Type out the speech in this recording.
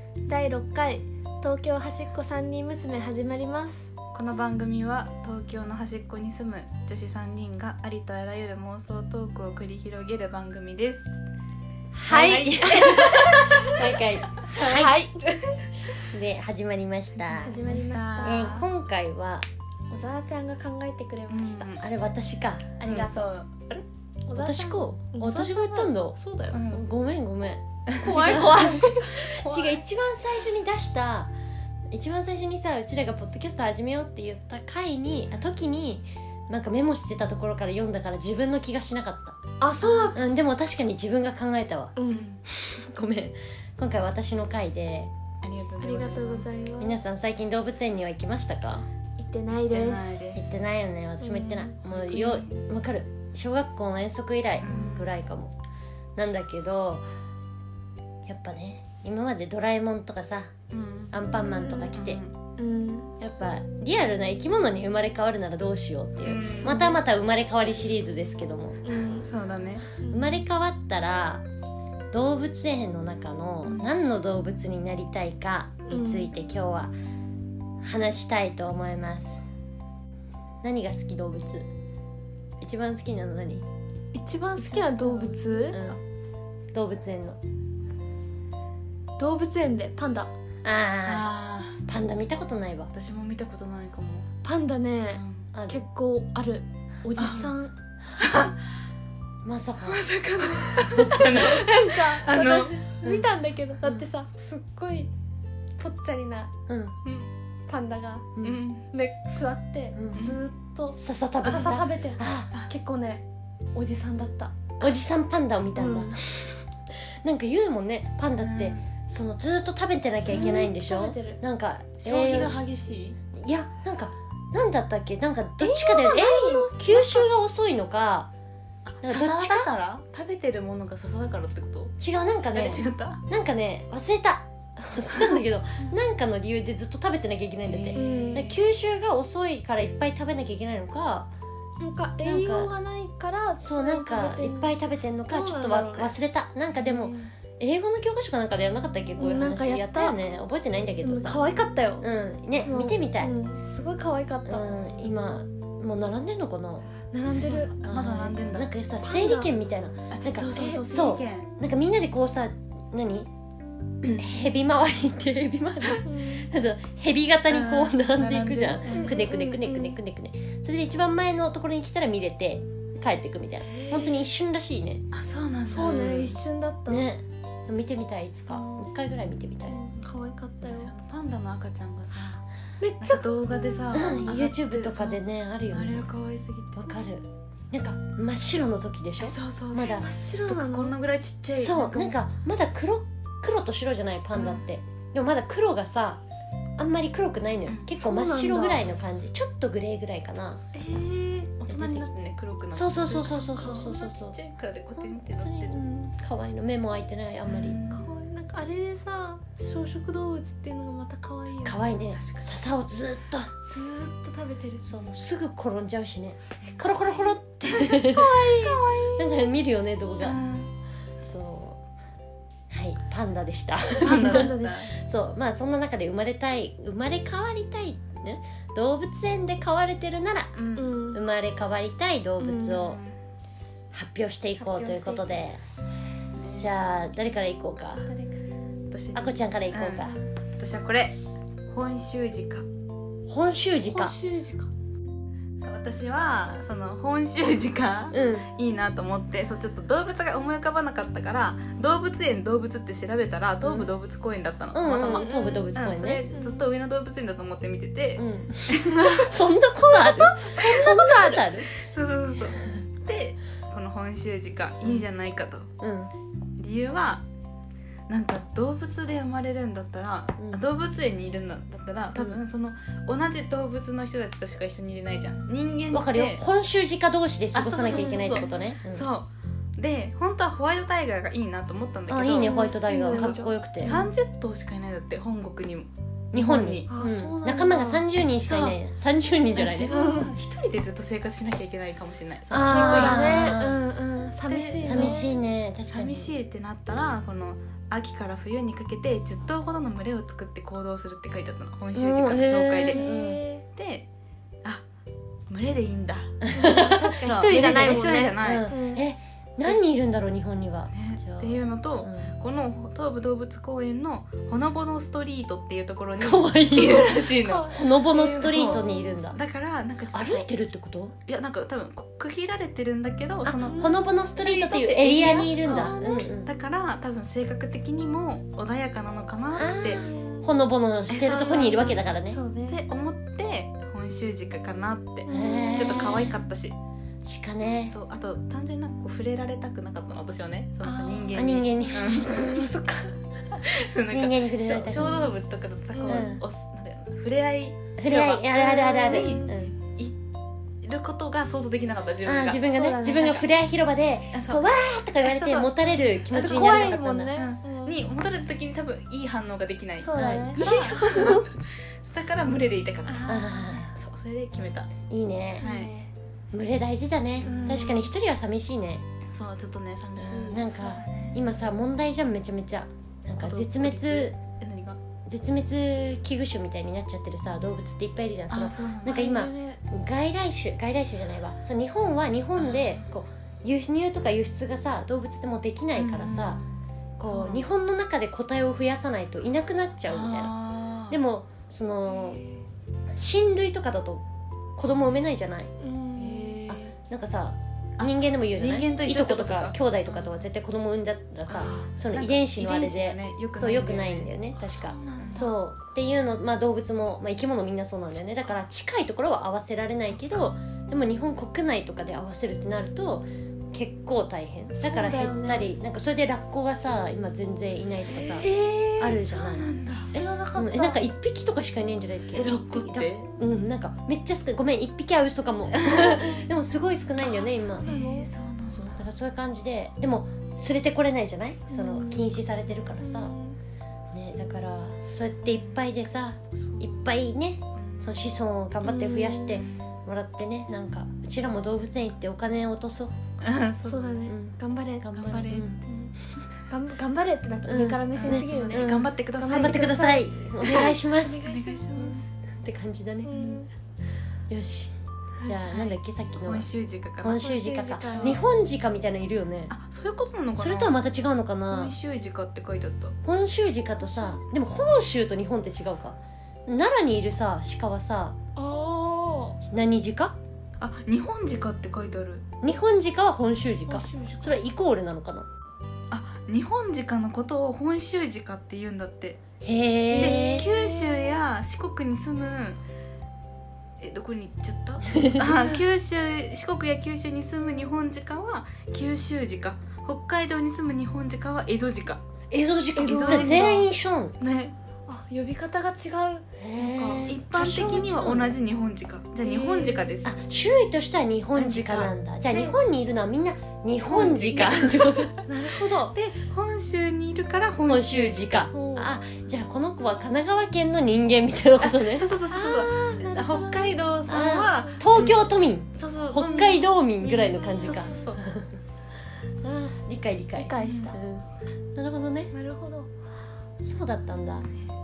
第6回東京端っこ三人娘始まりますこの番組は東京の端っこに住む女子3人がありとあらゆる妄想トークを繰り広げる番組ですはい毎回はい、で始まりました、始まりましたえー今回は小沢ちゃんが考えてくれました、うんあれ私かありがとう、小沢私さんかうん私が言ったんだそうだようんごめんごめん怖い 怖い違う一番最初に出した一番最初にさうちらがポッドキャスト始めようって言った回にあ時になんかメモしてたところから読んだから自分の気がしなかっ、あそうだったうん、でも確かに自分が考えたわたううんんごめん今回私の回でありがとうあございりますがとうございます皆さん最近動物園には行きましたか行ってないで行ってないすです行ってないよね私も行ってない、うんもうよわかる小学校の遠足以来うんぐらいかも、なんだけどやっぱね今までドラえもんとかさうんアンパンマンとか来て、うんやっぱリアルな生き物に生まれ変わるならどうしようっていう、うんまたまた生まれ変わりシリーズですけどもうんそうだね生まれ変わったら動物園の中のうん何の動物になりたいかについて今日は話したいと思います何が好き動物一番好きなの何、一番好きな動物、うん、動物園の動物園でパンダあああーパンダ見たことないわ私も見たことないかも、パンダうねんある結構あるおじさん まさかまさかのあ の私見たんだけどだってさすっごいぽっちゃりなうんパンダが う、うんんね座ってうんずーっと笹食べて笹た食べてあ結構ねおじさんだったおじさんパンダを見たんだ、うんなんか言うもんねパンダって、そのずーっと食べてなきゃいけないんでしずーょっと食べてるなんか消費栄養が激しいいやなんかなんだったっけなんかどっちかで栄養の吸収が遅いのかなんかどっちか笹だから食べてるものが笹だからってこと違うなんかあれね違ったなんかね忘れた忘れたんだけどなんかの理由でずっと食べてなきゃいけないんだって、えーだから吸収が遅いからいっぱい食べなきゃいけないのかなんか栄養がないからそうなんかいっぱいい食べてんのかどうちなょんっとだろうわね忘れたなんかでも英語の教科書かなんかでやんなかったっけこういうなんか話ややっったたよね覚えてないんだけどさ可愛かったようんねうん見てみたい、うんうんすごい可愛かった今もう並んでんのかな並んでるまだ並んでんだなんかさ整理券みたいなななんかそうそうそうえそう整理券なんかみんなでこうさ何ヘビ回りって ヘビ回りあとヘビ型にこう並んでいくじゃん並くでるねくねくねくねくねくねそれで一番前のところに来たら見れて帰ってくみたいな本当に一瞬らしいねあそうなんだそううねん一瞬だったね見てみたいいつかうん一回ぐらい見てみたいうん可愛かったよ私あのパンダの赤ちゃんがさめっなんちゃか動画でさ、うん上がってる YouTube とかでねあるそうよあれねは可愛すぎてわかるなんか真っ白の時でしょえそうそうまだ真っ白となかこんのなぐらいちっちゃいそうなんかまだ黒黒と白じゃないパンダって、でもまだ黒がさあんまり黒くないのようん結構真っ白ぐらいのそうな感んだじちょっとグレーぐらいかなえー大人になってね黒くなってそうそうそうそうそうそうそうこんなちっちゃいからでコテンってなってる可愛いの目も開いてないあんまりうん可愛いなんかあれでさ草食動物っていうのがまた可愛いよね可愛いね確かに笹をずっとずーっと食べてるそうすぐ転んじゃうしねコロコロコロって 可愛いなんか見るよね動画、うんそうはいパンダでした パンダだパンっダたそうまあそんな中で生まれたい生まれ変わりたい、ね、動物園で飼われてるならううん生んまれ変わりたい動物そを発表していこうということで、じゃあ誰からいこうか誰かう私あこちゃんからいこうか、私はこれ本州鹿本州今鹿週時間私はその本州鹿うんいいなと思って そうちょっと動物が思い浮かばなかったから動物園動物って調べたら東武動物公園だったの、うんたまたま、うん東武動物う公ん園そねれずっと上野動物園だと思って見てて、うん そんなことあるそんなことあるそうそうそうそうでこの本州鹿いいじゃないかとうん理由はなんか動物で生まれるんだったら、うんあ動物園にいるんだったら多分その同じ動物の人たちとしか一緒にいれないじゃん人間わっかるよて本州鹿同士で過ごさなきゃいけないってことねうんそうで本当はホワイトタイガーがいいなと思ったんだけどあいいねホワイトタイガうーんかっこよくて30頭しかいないんだって本国にも日本に日本にあそうなんだ仲間が30人しかいないな30人じゃない自ね分一人でずっと生活しなきゃいけないかもしれないそうあーだねうんうん寂しいでね寂しいね確かに寂しいってなったらこの秋から冬にかけて10頭ほどの群れを作って行動するって書いてあったの本州時間の紹介うんで。へであ群れでいいんだー確かに一人じゃないもん一人じゃねない、うねうんんえ何人いるんだろう日本にはじゃあっていうのと、うんこの東武動物公園のほのぼのストリートっていうところにかわいいいるらしいかのほのぼのストリートにいるんだだからなんかちょっと歩いてるってこといやなんか多分こ区切られてるんだけどあそのほのぼのストリートっていうエリアにいるんだそううんねうんだから多分性格的にも穏やかなのかなってほのぼのしてるとこにいるわけだからねそうねで思って本州鹿かなってそうねちょっと可愛かったし鹿ねそうあと単純になんかこう触れられたくなかったの私はねそのあー人あ間人に間に うんそっか そうなん人か間に触れられた小動物とかだとさこう、うんおすなんだよな触れ合い触れ合いあるあるあるある、うんうんることが想像できなかった自あ分ーが自分がそうねだね自分が触れ合い広場であそこううわーとか言われそうてそう持たれる気ちょ持っちとにな怖らないかっもたんんだ、ねに持たれた時に多分いい反応ができないそうだねからだから群れでいたかったあそうそれで決めたーいいねはい群れ大事だねうん確かに一人は寂しいねそうちょっとね寂しうんいなんか今さ問題じゃんめちゃめちゃなんか絶滅え何が絶滅危惧種みたいになっちゃってるさ動物っていっぱいいるじゃんそのそうなんだなんか今外来種外来種じゃないわそう日本は日本でこう輸入とか輸出がさ動物ってもうできないからさ、そうなんこだう日本の中で個体を増やさないといなくなっちゃうみたいななでもその親類とかだと子供産めないじゃないうんなんかさあ人間でも言うじゃない人間と一緒いっとてここととかか兄弟とかとは絶対子供産んだったらさその遺伝子のあれで、そうよくないんだよね確かうそうっていうの、まあ、動物も、まあ、生き物みんなそうなんだよねだから近いところは合わせられないけどでも日本国内とかで合わせるってなると結構大変だからそうだよ減ねったり、なんかそれでラッコがさ今全然いないとかさ、えあるじゃないそうなんだ知らなかうっんたえなんか1匹とかしかいないんじゃないっけえラッコってうんなんかめっちゃ少ないごめん1匹は嘘 かもでもすごい少ないんだよね今えそうなんだそうだからそういう感じででも連れてこれないじゃないそのうん禁止されてるからさ、ね、だからそうやっていっぱいでさいっぱいねその子孫を頑張って増やしてもらってねなんかうちらも動物園行ってお金を落とそう、うんそそううだうねん頑張れ頑頑張張れれうんうん頑張頑張れってなんか上から目線すぎるよねうん頑張ってください頑張ってくださいお願いしまおす願いしますって感じだねう、んよしじゃあなんだっけさっきの本州鹿かな本州鹿本か州鹿日本鹿みたいなのいるよねあそういうことなのかなそれとはまた違うのかな本州鹿って書いてあった本州鹿とさでも本州と日本って違うか奈良にいるさ鹿はさあ何鹿あ日本鹿って書いてある日本鹿は本州あ鹿それはイコールなのかなあ日本鹿のことを本州鹿って言うんだってへでえ九州や四国に住むえどこに行っちゃった あ九州四国や九州に住む日本鹿は九州鹿北海道に住む日本鹿は蝦夷鹿エゾジカエゾジカじゃあ全員一緒なのねあ呼び方が違うへー一般的には同じ日本鹿じゃあ日本鹿ですあ種類としては日本鹿なんだじゃあね日本にいるのはみんな日本鹿ってことなるほどで 本州にいるから本本州州鹿うんあじゃあこの子は神奈川県の人間みたいなこと ねそうそうそうそうなるほど北海道さんは東京都民そうそう北海道民ぐらいの感じかそうそうそうあー理解理解理解したうんなるほどねなるほどそうだったんだ